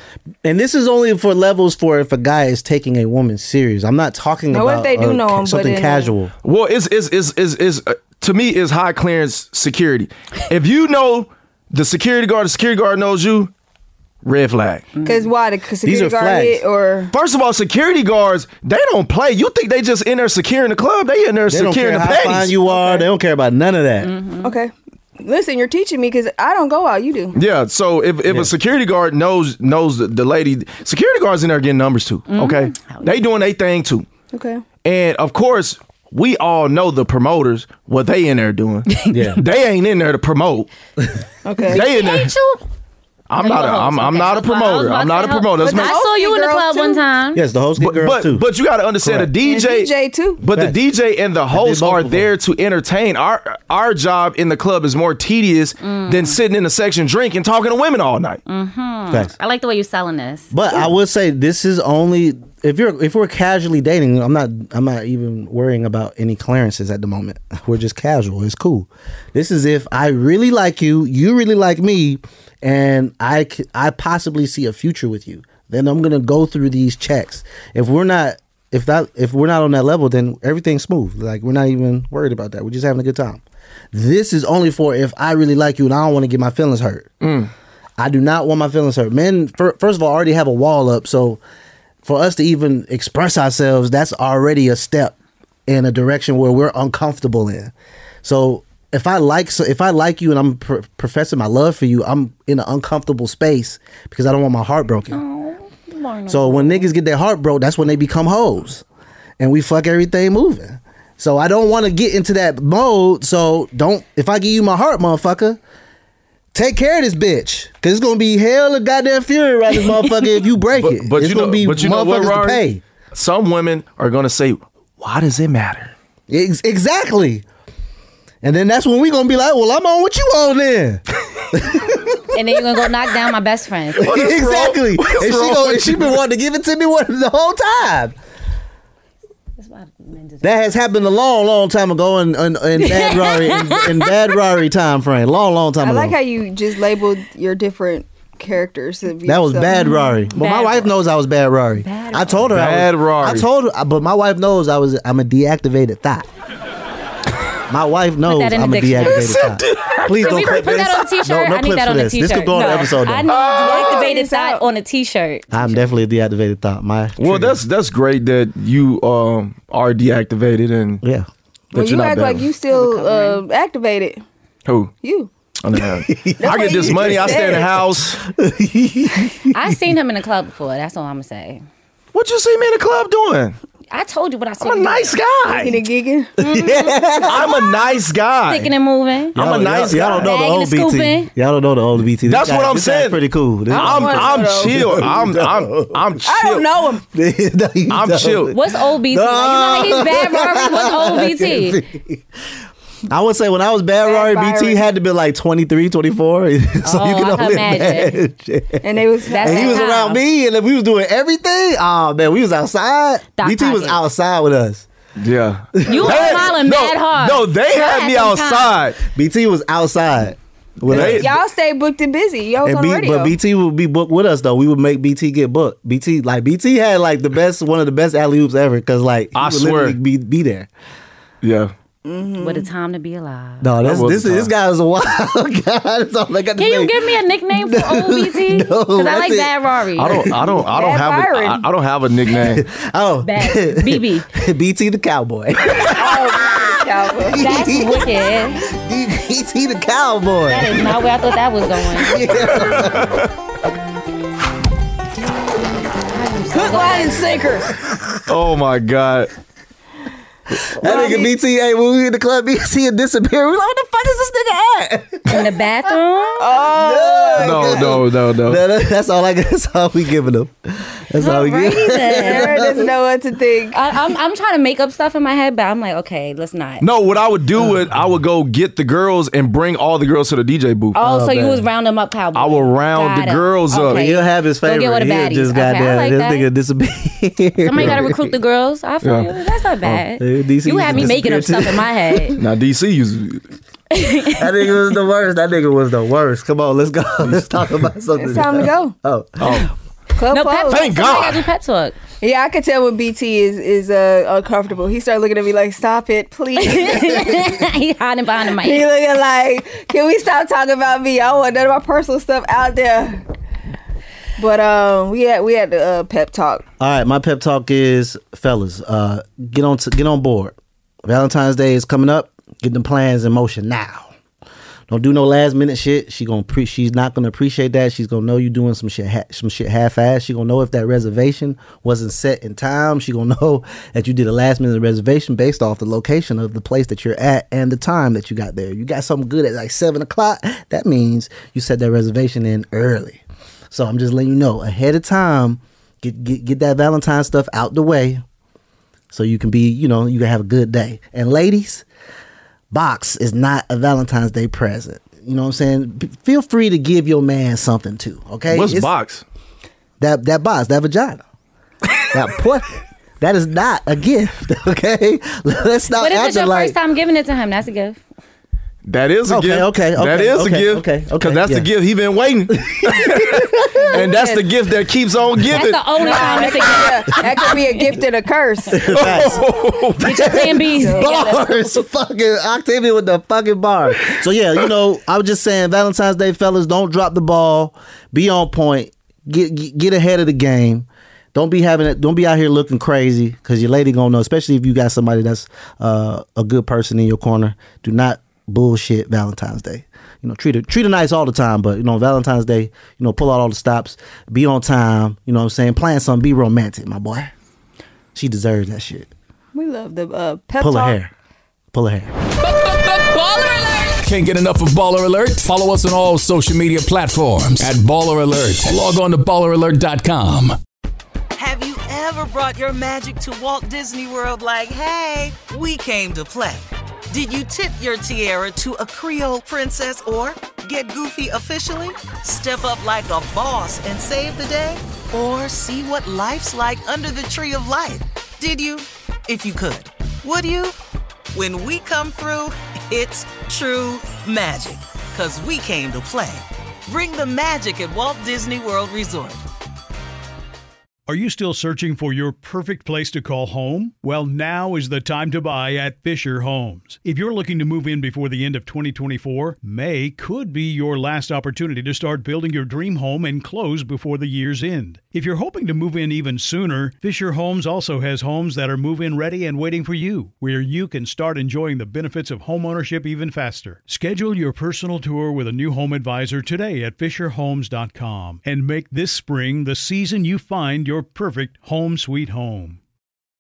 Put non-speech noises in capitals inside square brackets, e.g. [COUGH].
And this is only for levels for if a guy is taking a woman serious. I'm not talking Now, what about if they do uh, know ca- him, but something in- casual. Well, it's is is is is uh, to me is high clearance security. If you know the security guard, the security guard knows you. Red flag. Mm. Because why? The c- are security guard flags. hit or. First of all, security guards they don't play. You think they just in there securing the club? They in there They don't securing care the how fine petties. you are. They don't care about none of that. Okay. Listen, you're teaching me because I don't go out. You do. Yeah. So if, if a security guard knows knows the, the lady, security guards in there getting numbers too. Mm-hmm. Okay, they doing their thing too. Okay. And of course, we all know the promoters what they in there doing. [LAUGHS] Yeah. they ain't in there to promote. Okay. They in there. you. I'm not. A, I'm, I'm not a promoter. I'm not a promoter. Let's I make- saw you in the club one time. Yes, the host get but, girls but, too. But you got to understand Correct. the DJ, And DJ too. But Facts. the DJ and the host are there to entertain. Our our job in the club is more tedious Mm. than sitting in a section drinking, talking to women all night. Hmm. Facts. I like the way you're selling this. But I will say this is only if you're if we're casually dating. I'm not I'm not even worrying about any clearances at the moment. [LAUGHS] We're just casual. It's cool. This is if I really like you, you really like me, and I c- I possibly see a future with you. Then I'm gonna go through these checks. If we're not if that if we're not on that level, then everything's smooth. Like we're not even worried about that. We're just having a good time. This is only for if I really like you and I don't want to get my feelings hurt. I do not want my feelings hurt. Men, fir- first of all, already have a wall up. So for us to even express ourselves, that's already a step in a direction where we're uncomfortable in. So if I like, so if I like you and I'm pr- professing my love for you, I'm in an uncomfortable space because I don't want my heart broken. So when niggas get their heart broke, that's when they become hoes, and we fuck everything moving. So I don't want to get into that mode. So don't. If I give you my heart, motherfucker, take care of this bitch, cause it's gonna be hell of goddamn fury right this motherfucker if you break [LAUGHS] it. But it's you gonna know, be but you know what, motherfuckers to Rory? pay. Some women are gonna say, "Why does it matter?" Ex- exactly. And then that's when we gonna be like, well, I'm on what you [LAUGHS] on then. and then you're gonna go knock down my best friend. Oh, wrong- [LAUGHS] exactly. what's And she wrong gonna, with and she you? been wanting to give it to me one- the whole time. That has happened a long, long time ago in, in, [LAUGHS] in bad Rory in, in bad Rory time frame. Long, long time I ago. like how you just labeled your different characters. That That was bad, Mm-hmm. Rory. But my wife knows I was bad, Rory. I told her Bad I was, Rory. I told her, but my wife knows I was. I'm a deactivated thought. My wife knows that in I'm the a dictionary. It's deactivated a thought. Please Can don't we clip put this. that on a t-shirt? No, no I clip need that for on a this. t-shirt. This could go on no. the episode, I though. need Oh, deactivated that on a t-shirt. I'm definitely a deactivated thought. My Well, that's that's great that you um, are deactivated and [LAUGHS] yeah, that Well, you're you not act bad. like you still uh, activated. Who? You. I don't [LAUGHS] have- I what get this you money. I just stay in the said. house. I've seen him in the club before. That's all I'm gonna say. What you see me in the club doing? I told you what I saw. I'm a you nice doing. In a guy. gigging. I'm a nice guy. Sticking and moving. I'm a nice Y'all don't guy. know the Bagging old and BT. scooping. Y'all don't know the old BT. This That's guy- what I'm this guy's saying. Pretty cool. This- I'm I'm chill. [LAUGHS] I'm I'm I'm chill. I don't know him. [LAUGHS] No, you I'm don't. chill. What's OBT? Like, you know, he's bad Rory. [LAUGHS] What's OBT? I would say when I was bad, Rory, Bad BT Byron. had to be like 23, 24. [LAUGHS] so you Oh, can I can only imagine. imagine. And they [LAUGHS] was That's and he that was time. around me, and if we was doing everything, oh man, we was outside. Doc BT was pockets. outside with us. Yeah. You were smiling no, mad hard. No, they I had had me some outside. BT was outside with They- us. y'all stay booked and busy. Y'all was And on B- the radio. but BT would be booked with us though. We would make BT get booked. BT like BT had like the best, one of the best alley oops ever. Cause like he I would swear. literally be, be there. Yeah. What a time to be alive. No, this was this the this time. guy is a wild [LAUGHS] guy. That's all I got to Can say. you give me a nickname [LAUGHS] for OBT? Because I that's like it. bad Rory. I don't I don't I don't Bad have a, I, Byron. I don't have a [LAUGHS] nickname. oh, [LAUGHS] Bad BB. BT the cowboy. [LAUGHS] Y'all was- [LAUGHS] That's wicked. BT the cowboy. That is not where I thought that was going. [LAUGHS] Hook, line, and sinker. oh my god. That nigga BT, hey, when we in the club, BT had disappeared. We like, what the fuck is this nigga at? In the bathroom. Oh, No, no, no, no. That- that- that's all I. [LAUGHS] That's all we giving him. That's all we Alrighty give. then. Aaron doesn't know what to think. Oh, I, I'm I'm trying to make up stuff in my head, but I'm like, okay, let's not. No, what I would do is I would go get the girls and bring all the girls to the DJ booth. Oh, so you was round them up, cowboy. I will round the Got Oh, it. girls up. Okay. He'll have his Go favorite. get with the He'll baddies. just Okay, goddamn I like this that. nigga disappeared. [LAUGHS] Somebody got to recruit the girls. I feel Yeah. you. That's not bad. Oh, eh, DC you had me just making up disappeared stuff in my [LAUGHS] head. Now DC is that nigga was the worst. That nigga was the worst. Come on, let's go. [LAUGHS] Let's talk about something. It's time to go. [LAUGHS] Oh, Club No, pep closed. talk. Thank Somebody God. gotta do pep [LAUGHS] talk. [LAUGHS] Yeah, I could tell when BT is is uh, uncomfortable. He started looking at me like, "Stop it, please." [LAUGHS] he he hiding behind the mic. looking like, "Can we stop talking about me? I don't want none of my personal stuff out there." But um, we had we had the uh, pep talk. All right, my pep talk is, fellas, uh, get on to, get on board. Valentine's Day is coming up. Get them plans in motion now. Don't do no last minute shit. She gonna pre- she's not gonna appreciate that. She's gonna know you doing some shit ha- some shit half ass. She gonna know if that reservation wasn't set in time. She gonna [LAUGHS] know that you did a last minute reservation based off the location of the place that you're at and the time that you got there. You got something good at like seven o'clock. That means you set that reservation in early. So I'm just letting you know ahead of time. Get get get that Valentine stuff out the way, so you can be you know you can have a good day. And ladies, box is not a Valentine's Day present. You know what I'm saying? P- feel free to give your man something too. Okay. What's It's- box? That that box, that vagina, [LAUGHS] that put. That is not a gift. [LAUGHS] Okay. Let's not But if act it's your like first time giving it to him, that's a gift. That is a Okay, gift. okay, okay, that is okay, a gift. okay, okay, because that's yeah. the gift he been [LAUGHS] waiting, and that's the gift that keeps on That's giving. the only time it's a gift. that could be a gift and a curse. Get your plan B's together. [LAUGHS] [LAUGHS] bars. fucking Octavia with the fucking bar. So yeah, you know, I was just saying Valentine's Day, fellas, don't drop the ball. Be on point. Get get, get ahead of the game. Don't be having it. Don't be out here looking crazy because your lady gonna know. Especially if you got somebody that's uh, a good person in your corner. Do not bullshit Valentine's Day. You know, treat her treat her nice all the time, but you know Valentine's Day. You know, pull out all the stops. Be on time. You know what I'm saying. Plan something. Be romantic, my boy. She deserves that shit. We love the uh, pep Pull her talk. hair. Pull her hair. Can't get enough of Baller Alert? Follow us on all social media platforms at Baller Alert. Log on to balleralert.com. Have you ever brought your magic to Walt Disney World like, hey, we came to play? Did you tip your tiara to a Creole princess or get goofy officially? Step up like a boss and save the day? Or see what life's like under the tree of life? Did you? If you could. Would you? When we come through, it's true magic. Cause we came to play. Bring the magic at Walt Disney World Resort. Are you still searching for your perfect place to call home? Well, now is the time to buy at Fisher Homes. If you're looking to move in before the end of 2024, May could be your last opportunity to start building your dream home and close before the year's end. If you're hoping to move in even sooner, Fisher Homes also has homes that are move in ready and waiting for you, where you can start enjoying the benefits of homeownership even faster. Schedule your personal tour with a new home advisor today at FisherHomes.com and make this spring the season you find your perfect home sweet home.